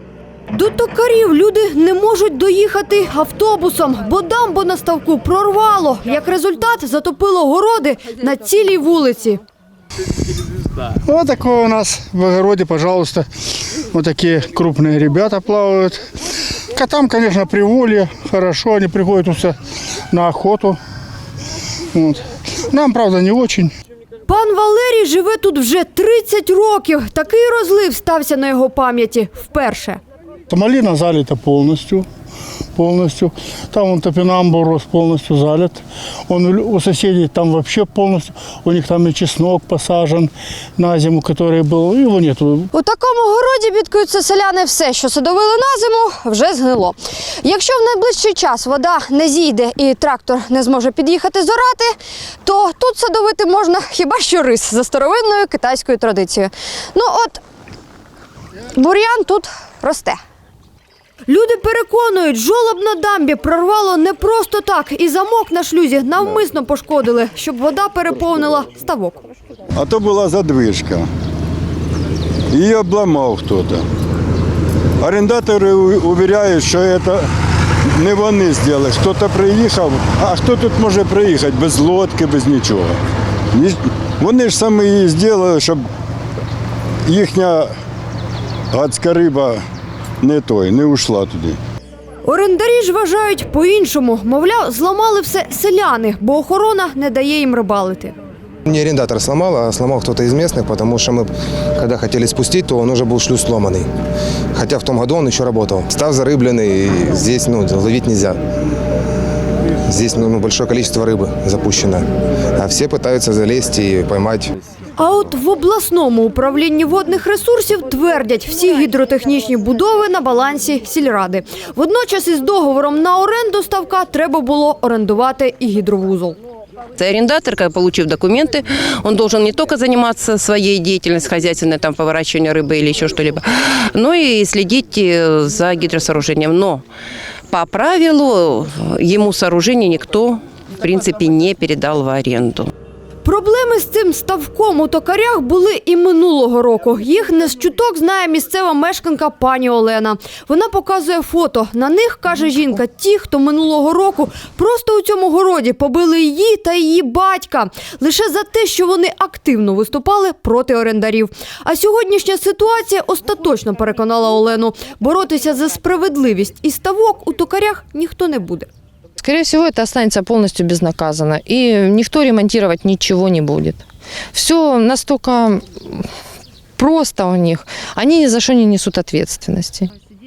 До токарів люди не можуть доїхати автобусом, бо дамбу на ставку прорвало. Як результат, затопило городи на цілій вулиці. Вот такое у нас в огороде, пожалуйста. Вот такие крупные ребята плавают. Котам, конечно, приволье, хорошо, они приходят на охоту. Вот. Нам, правда, не очень. Пан Валерій живе тут вже 30 років. Такий розлив стався на його пам'яті вперше. Малина залита полностью. Полностью. Там он топинамбур полностью залит. Он у у соседей там вообще полностью. У них там и чеснок посажен на зиму, который был. Его нету. У такому городі бідкаються селяни все, що садовили на зиму, вже згнило. Якщо в найближчий час вода не зійде і трактор не зможе під'їхати зорати, то тут садовити можна хіба що рис за старовинною китайською традицією. Ну от бур'ян тут росте. Люди переконують, жолоб на дамбі прорвало не просто так, і замок на шлюзі навмисно пошкодили, щоб вода переповнила ставок. А то була задвижка. Її обламав хтось. Орендатори у- уверяють, що це не вони зробили. Хтось приїхав, а хто тут може приїхати без лодки, без нічого. Вони ж самі її зробили, щоб їхня гадська риба не той, не ушла туди. Орендарі ж вважають по-іншому. Мовляв, зламали все селяни, бо охорона не дає їм рибалити. Мне орендатор сломал, а зламав хтось з місцевих, тому що ми, коли хотіли спустити, то він вже був шлюз сломанный. Хоча в тому році він еще работал. Став зариблений, и здесь ну, не можна. Здесь ну, ну, большое количество рыбы запущено. А все пытаются залезть и поймать. А от в обласному управлінні водних ресурсів твердять всі гідротехнічні будови на балансі сільради. Водночас із договором на оренду ставка треба було орендувати і гідровузол. Це орендаторка отримав документи. документы, он должен не только займатися своєю деятельностью хозяйственной, там, поворачування риби или еще что-либо, но и следить э, за гидросооружением. Но по правилу э, йому сооруження ніхто в принципі не передав в оренду. Проблеми з цим ставком у токарях були і минулого року. Їх не з чуток знає місцева мешканка пані Олена. Вона показує фото. На них каже жінка, ті, хто минулого року просто у цьому городі побили її та її батька лише за те, що вони активно виступали проти орендарів. А сьогоднішня ситуація остаточно переконала Олену. Боротися за справедливість і ставок у токарях ніхто не буде. Скорее всего, это останется полностью безнаказанно, и никто ремонтировать ничего не будет. Все настолько просто у них, они ни за что не несут ответственности.